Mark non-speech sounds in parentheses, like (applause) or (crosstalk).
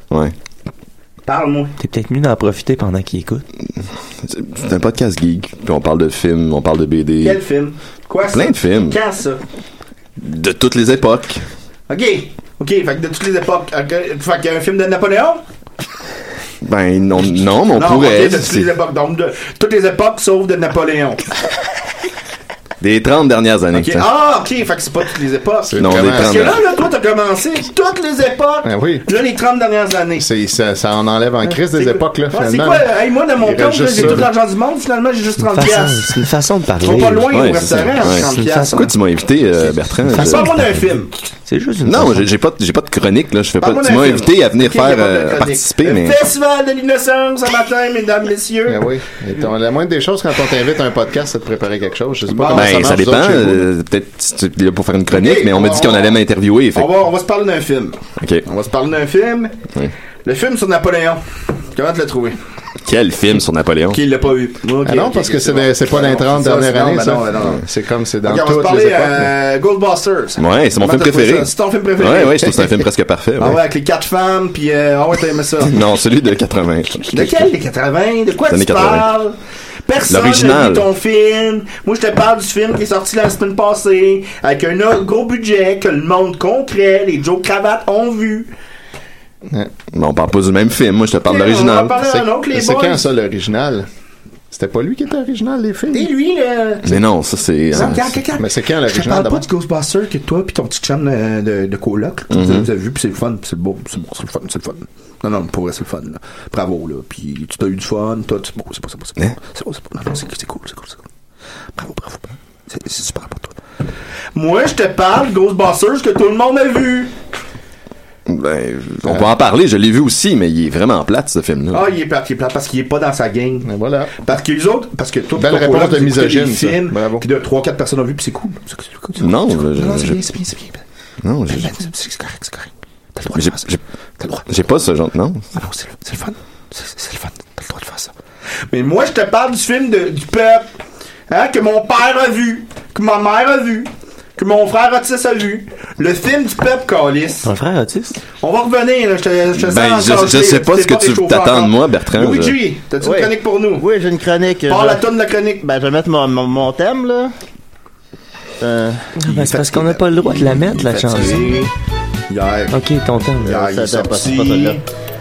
Ouais. Parle-moi. T'es peut-être mieux d'en profiter pendant qu'il écoute. C'est c'est un podcast geek. Puis on parle de films, on parle de BD. Quel film? Quoi ça? Plein de films. Quand ça? De toutes les époques. OK. OK, fait que de toutes les époques, ok, fait qu'il y a un film de Napoléon? Ben non, non mais on non, pourrait. ok, de toutes c'est- les époques, donc de toutes les époques sauf de Napoléon. Des 30 dernières années. Ok. ça. Ah, ok, fait que c'est pas toutes les époques. C'est Non, des vraiment- Parce que là, trente- là, toi, t'as commencé toutes les époques. Ah oui. Là, les 30 dernières années. Ça, ça en enlève en crise des Ah, C'est- époques, là, Ouais, finalement. c'est quoi, là. hey, moi, dans mon Il compte, reste là, juste j'ai ça, tout là. l'argent du monde, finalement, j'ai juste 30 piastres. C'est une façon de parler. Ils sont pas loin au Ouais, c'est restaurant, ça. Ouais. 30 piastres. Pourquoi tu m'as invité, euh, Bertrand? C'est Je- pas moi d'un film. C'est juste Non, j'ai j'ai pas, de- j'ai pas de chronique, là. Je fais pas, Parle-moi tu d'un m'as film. invité à venir Ok, faire, parle-moi euh, d'un chronique. participer, Le mais. Festival de l'innocence ce matin, mesdames, messieurs. Ben oui. Et ton- la moindre des choses quand on t'invite à un podcast, c'est de préparer quelque chose. Je sais pas comment ça Ben, marche. ça vous dépend. autres, chez vous. euh, Peut-être si tu es là pour faire une chronique, Ok, mais on m'a on- dit qu'on allait m'interviewer. Fait... On va, on va se parler d'un film. OK. On va se parler d'un film. Oui. Le film sur Napoléon. Comment tu l'as trouvé? Quel film sur Napoléon? Qui l'a pas eu? Ok, Ah non, ok, parce que c'est bon. des- c'est pas Ah dans les non, 30 c'est ça, dernières c'est- non, années, ben ça. non, ben non, non. C'est comme c'est dans Ok, on va se toutes les parler époques. euh, Ghostbusters. Ouais, c'est mon Comment film t'as trouvé préféré. ça? C'est ton film préféré. Ouais, ouais, je trouve que c'est un film presque parfait. Ah ouais. ouais, avec les quatre femmes, puis euh, ah ouais, t'as aimé ça. (laughs) Non, celui de 80. De quel les 80 De quoi Les tu années 80. parles Personne n'a L'original. vu ton film. Moi, je te parle du film qui est sorti la semaine passée, avec un autre gros budget que le monde concret, les Joe Cravates ont vu. Mais on parle pas du même film. Moi, je te parle de Ok, on l'original. va parler d'un autre, les C'est boys. quand ça, l'original? C'était pas lui qui était original, les films? Et lui, le. Mais non, ça, c'est. Non, quand- euh, quand- Mais c'est quand Je te l'original parle pas d'abord? de Ghostbusters que toi puis ton petit chum euh, de, de coloc. là, que Mhm. Mm-hmm. Vous avez vu, puis c'est le fun, puis c'est bon, c'est bon, c'est le fun, c'est le fun. Non, non, pour vrai, c'est le fun. là. Bravo, là. Puis tu t'as eu du fun, toi, c'est bon, c'est bon, c'est bon, Hein? c'est bon. C'est bon, c'est bon. Non, non, c'est c'est cool, c'est cool, c'est cool. Bravo, bravo. bravo. C'est c'est super pour toi. Moi, je te parle Ghostbusters que tout le monde a vu. Mm-hmm. Ben, on peut en parler. Je l'ai vu aussi, mais il est vraiment plate, ce film-là. Ah, il est plat, il est plat parce qu'il est pas dans sa gang. Ben, voilà. Parce que les autres, parce que toi, Mm-hmm. Belle ton réponse coloc, de vous écoutez des misogyne, ça. films que de 3-4 personnes ont vu, puis c'est cool. C'est c'est cool. c'est cool, Non, c'est cool. je- non, je- c'est je- bien, c'est bien, c'est bien. Non, je- Ben, ben, c'est- C'est correct, c'est correct. mais j'ai- j'ai- J'ai pas ce genre. Non. Ah non, c'est le, c'est le fun. C'est c'est le fun. T'as le droit de faire ça. Mais moi, je te parle du film de- du peuple. Hein, que mon père a vu. Que ma mère a vu. Que mon frère autiste a vu. Le film du peuple, Calis. Ton frère autiste? On va revenir, là. Je te, je te Ben, sens je, chargé, je sais là, pas ce que tu réchauffé t'attends encore. de moi, Bertrand. Louis je- G, t'as-tu Oui. une chronique pour nous? Oui, j'ai une chronique. Parle je- à toi de la chronique. Ben, je vais mettre mon, mon, mon thème, là. Euh, Ben, c'est parce qu'on n'a pas le droit de la mettre, la chanson. Hier. Ok, ton temps. Hier, il est Ça, t'as pas- c'est sorti. pas celle-là.